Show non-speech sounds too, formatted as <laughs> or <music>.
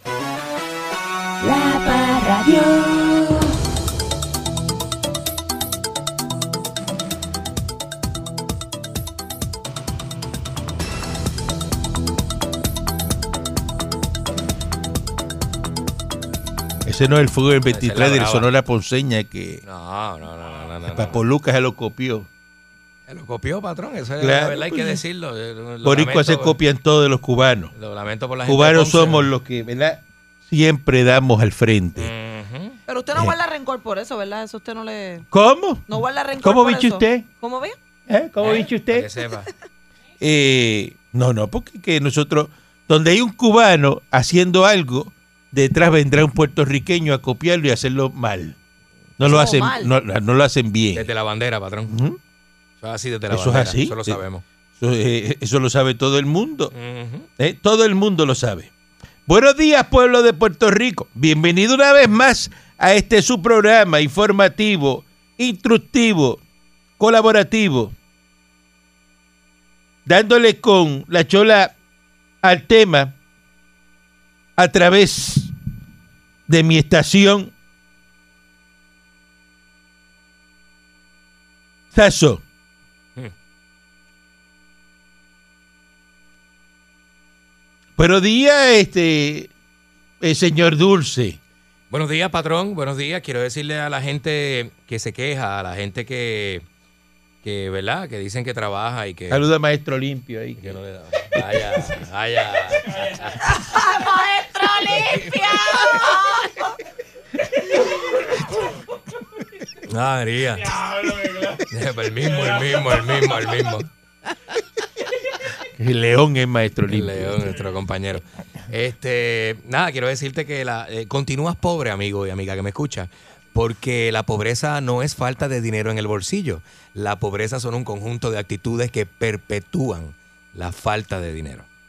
La Parradio. Ese no es el fútbol del es la 23 del brava. Sonora Ponceña que No, no, no, no, no, no. Papo Lucas se lo copió. Se Lo copió, patrón. Eso es Claro, la verdad, hay que pues, decirlo. Yo lo Boricua lamento, se copian todos de los cubanos. Lo lamento por la gente. Cubanos de Ponce. somos los que, ¿verdad? Siempre damos al Mm. frente. Ujú. Pero usted Eh. no guarda rencor por eso, ¿verdad? Eso usted no le. ¿Cómo? No guarda rencor ¿Cómo por biche eso. usted? ¿Cómo ve? ¿Eh? ¿Cómo Eh, dice para usted? Que sepa. Eh, no, no, porque que nosotros, donde hay un cubano haciendo algo, detrás vendrá un puertorriqueño a copiarlo y hacerlo mal. No lo Eso hacen, mal. no, no lo hacen bien. Desde la bandera, patrón. Ujú. Eso es así desde la Eso es bandera. así. Eso lo Sí. sabemos. Eso, eh, eso lo sabe todo el mundo. Ujú. ¿eh? Todo el mundo lo sabe. Buenos días, pueblo de Puerto Rico. Bienvenido una vez más a este su programa informativo, instructivo, colaborativo. Dándole con la chola al tema a través de mi estación. Saso. Buenos días, este, eh, señor Dulce. Buenos días, patrón. Buenos días. Quiero decirle a la gente que se queja, a la gente que, que ¿verdad? Que dicen que trabaja y que, Saluda, maestro limpio ahí. que no le da. Vaya, vaya. ¡Maestro limpio! Ah, María. <laughs> el mismo, el mismo, el mismo, el mismo. El león es maestro limpio. León, nuestro compañero. Este, nada, quiero decirte que la, eh, continúas pobre, amigo y amiga que me escucha, porque la pobreza no es falta de dinero en el bolsillo. La pobreza son un conjunto de actitudes que perpetúan la falta de dinero.